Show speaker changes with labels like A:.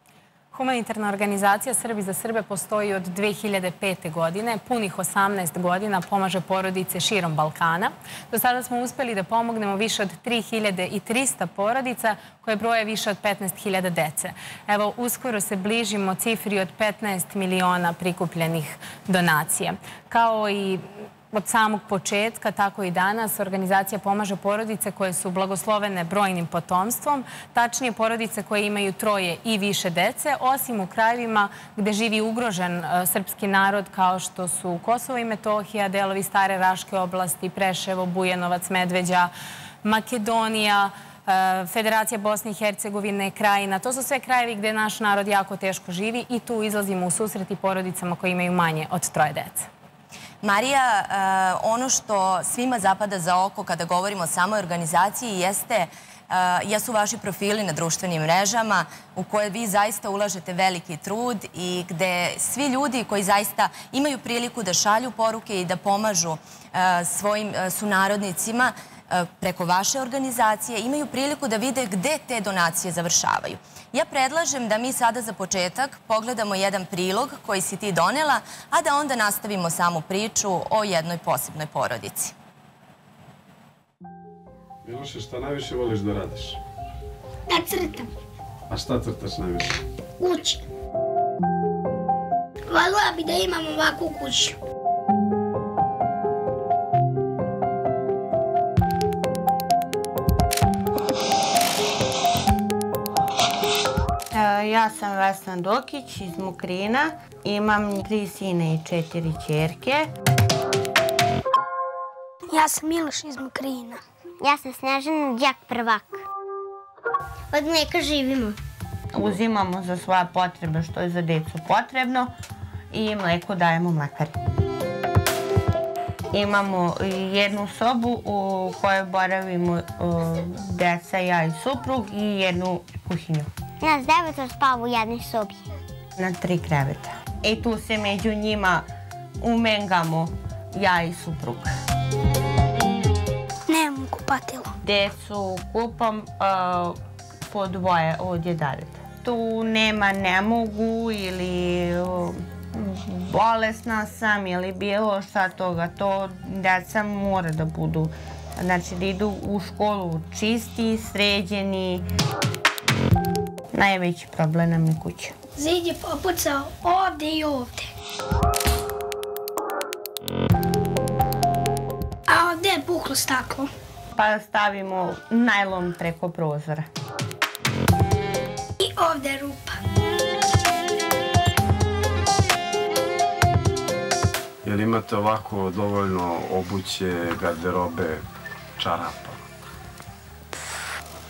A: Humanitarna organizacija Srbi za Srbe postoji od 2005. godine. Punih 18 godina pomaže porodice širom Balkana. Do sada smo uspeli da pomognemo više od 3300 porodica koje broje više od 15.000 dece. Evo, uskoro se bližimo cifri od 15 miliona prikupljenih donacija. Kao i od samog početka, tako i danas, organizacija pomaže porodice koje su blagoslovene brojnim potomstvom, tačnije porodice koje imaju troje i više dece, osim u krajevima gde živi ugrožen e, srpski narod kao što su Kosovo i Metohija, delovi Stare Raške oblasti, Preševo, Bujanovac, Medveđa, Makedonija, e, Federacija Bosne i Hercegovine, Krajina. To su sve krajevi gde naš narod jako teško živi i tu izlazimo u susreti porodicama koje imaju manje od troje dece.
B: Marija, eh, ono što svima zapada za oko kada govorimo o samoj organizaciji jeste eh, jesu vaši profili na društvenim mrežama u koje vi zaista ulažete veliki trud i gde svi ljudi koji zaista imaju priliku da šalju poruke i da pomažu eh, svojim sunarodnicima preko vaše organizacije imaju priliku da vide gde te donacije završavaju. Ja predlažem da mi sada za početak pogledamo jedan prilog koji si ti donela, a da onda nastavimo samu priču o jednoj posebnoj porodici.
C: Miloše, šta najviše voliš da radiš?
D: Da crtam.
C: A šta crtaš najviše?
D: Kući. Volila bi da imam ovakvu kuću.
E: Ja sam Vesna Dokić iz Mukrina. Imam tri sine i četiri čerke.
D: Ja sam Miloš iz Mukrina.
F: Ja sam Snežana Đak Prvak. Od mleka živimo.
E: Uzimamo za svoje potrebe što je za decu potrebno i mleko dajemo mlekari. Imamo jednu sobu u kojoj boravimo deca, ja i suprug i jednu kuhinju.
F: Nas devetor spava u jednoj sobi.
E: Na tri kreveta. I tu se među njima umengamo ja i suprug.
D: Nemam kupatilo.
E: Decu kupam uh, po dvoje od jedaneta. Tu nema ne mogu ili uh, bolesna sam ili bilo šta toga. To deca mora da budu, znači da idu u školu čisti, sređeni najveći problem nam je kuća.
D: Zid je popucao ovde i ovde. A ovde je puklo staklo.
E: Pa stavimo najlon preko prozora.
D: I ovde je rupa.
C: Jel imate ovako dovoljno obuće, garderobe, čarapa?